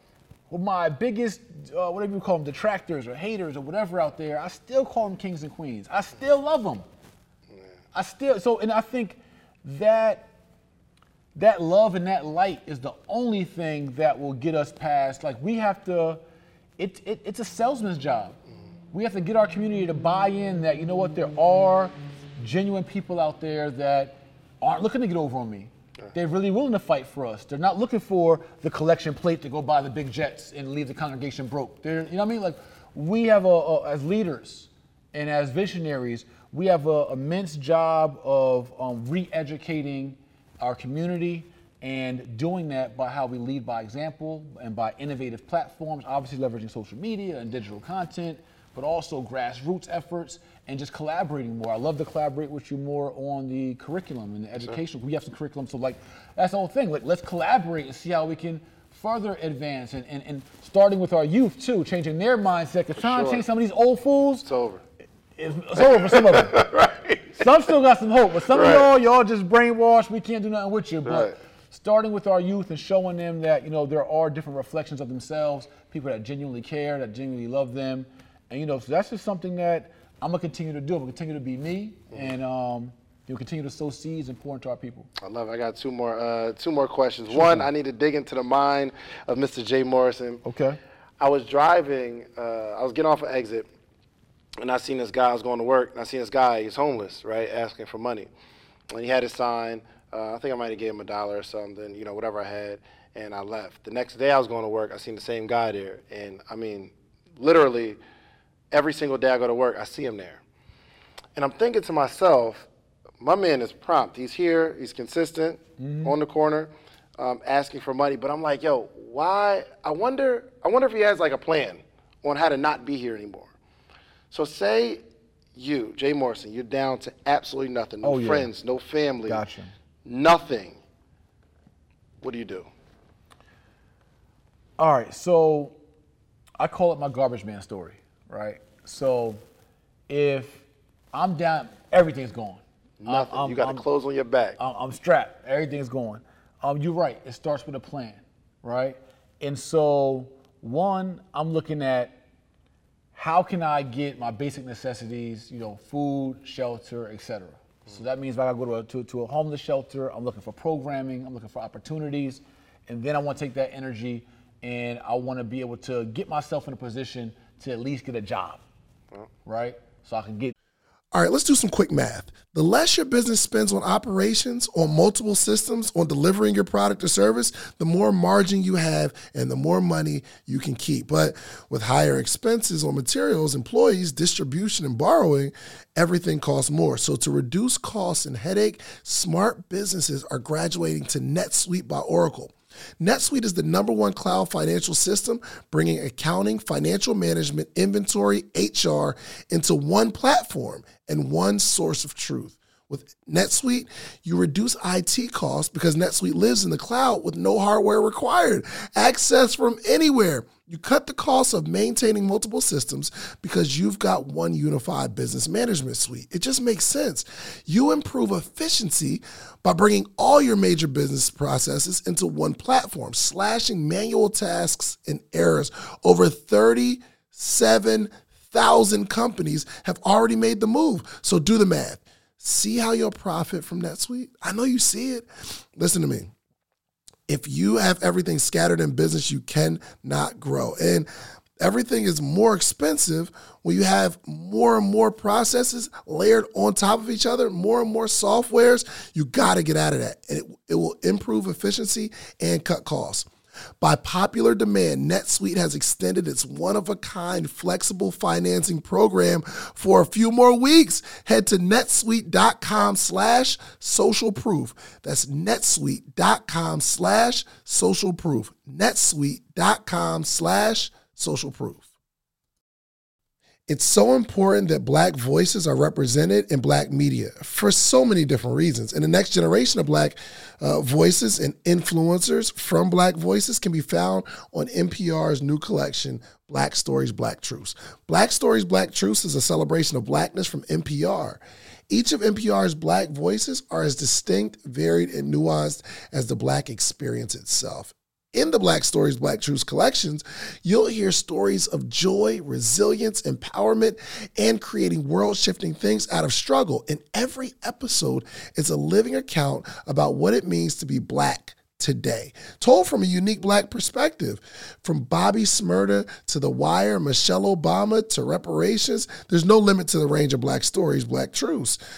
my biggest, uh, whatever you call them, detractors or haters or whatever out there, I still call them kings and queens. I still love them. I still so, and I think that that love and that light is the only thing that will get us past. Like we have to, it, it, it's a salesman's job. We have to get our community to buy in that you know what there are genuine people out there that aren't looking to get over on me. They're really willing to fight for us. They're not looking for the collection plate to go buy the big jets and leave the congregation broke. They're, you know what I mean? Like we have a, a as leaders and as visionaries, we have an immense job of um, re-educating our community and doing that by how we lead by example and by innovative platforms, obviously leveraging social media and digital content, but also grassroots efforts and just collaborating more. I love to collaborate with you more on the curriculum and the education. We have some curriculum, so like that's the whole thing. Like let's collaborate and see how we can further advance and, and, and starting with our youth too, changing their mindset. Cause trying to change some of these old fools, It's over. it's, it's over for some of them. right. Some still got some hope, but some Right. of y'all, y'all just brainwashed. We can't do nothing with you. But Right. starting with our youth and showing them that you know there are different reflections of themselves, people that genuinely care, that genuinely love them, and you know so that's just something that I'm gonna continue to do. I'm gonna continue to be me, and um, you know, continue to sow seeds and pour into our people. I love it. I got two more uh, two more questions. One, I need to dig into the mind of Mr. Jay Morrison. Okay. I was driving, uh, I was getting off an exit, and I seen this guy. I was going to work, and I seen this guy. He's homeless, right, asking for money, and he had his sign. Uh, I think I might have gave him a dollar or something, you know, whatever I had, and I left. The next day I was going to work. I seen the same guy there, and I mean, literally, every single day I go to work, I see him there, and I'm thinking to myself, my man is prompt. He's here. He's consistent on the corner, um, asking for money. But I'm like, yo, why? I wonder. I wonder if he has like a plan on how to not be here anymore. So say you, Jay Morrison, you're down to absolutely nothing. No Oh, yeah. friends, no family, Gotcha. nothing. What do you do? All right, so I call it my garbage man story, right? So if I'm down, everything's gone. Nothing. I'm- you got I'm- the clothes on your back. I'm, I'm strapped. Everything's going. Um, you're right. It starts with a plan, right? And so, one, I'm looking at how can I get my basic necessities, you know, food, shelter, etc. So that means if I gotta go to a, to, to a homeless shelter, I'm looking for programming, I'm looking for opportunities, and then I want to take that energy and I want to be able to get myself in a position to at least get a job, right? So I can get All right, let's do some quick math. The less your business spends on operations, on multiple systems, on delivering your product or service, the more margin you have and the more money you can keep. But with higher expenses on materials, employees, distribution, and borrowing, everything costs more. So to reduce costs and headache, smart businesses are graduating to NetSuite by Oracle. NetSuite is the number one cloud financial system, bringing accounting, financial management, inventory, HR into one platform and one source of truth. With NetSuite, you reduce IT costs because NetSuite lives in the cloud with no hardware required. Access from anywhere. You cut the cost of maintaining multiple systems because you've got one unified business management suite. It just makes sense. You improve efficiency by bringing all your major business processes into one platform, slashing manual tasks and errors. Over 37,000 companies have already made the move. So do the math. See how you'll profit from NetSuite? I know you see it. Listen to me if you have everything scattered in business, you cannot grow. And everything is more expensive when you have more and more processes layered on top of each other, more and more softwares. You got to get out of that. And it, it will improve efficiency and cut costs. By popular demand, NetSuite has extended its one of a kind flexible financing program for a few more weeks. Head to netsuite.com slash social proof. That's netsuite.com slash social proof. netsuite.com slash social proof. It's so important that black voices are represented in black media for so many different reasons. And the next generation of black uh, voices and influencers from black voices can be found on NPR's new collection, Black Stories, Black Truths. Black Stories, Black Truths is a celebration of blackness from NPR. Each of NPR's black voices are as distinct, varied, and nuanced as the black experience itself. In the Black Stories, Black Truths collections, you'll hear stories of joy, resilience, empowerment, and creating world shifting things out of struggle. And every episode is a living account about what it means to be black today, told from a unique black perspective. From Bobby Shmurda to The Wire, Michelle Obama to reparations, there's no limit to the range of black stories, black truths.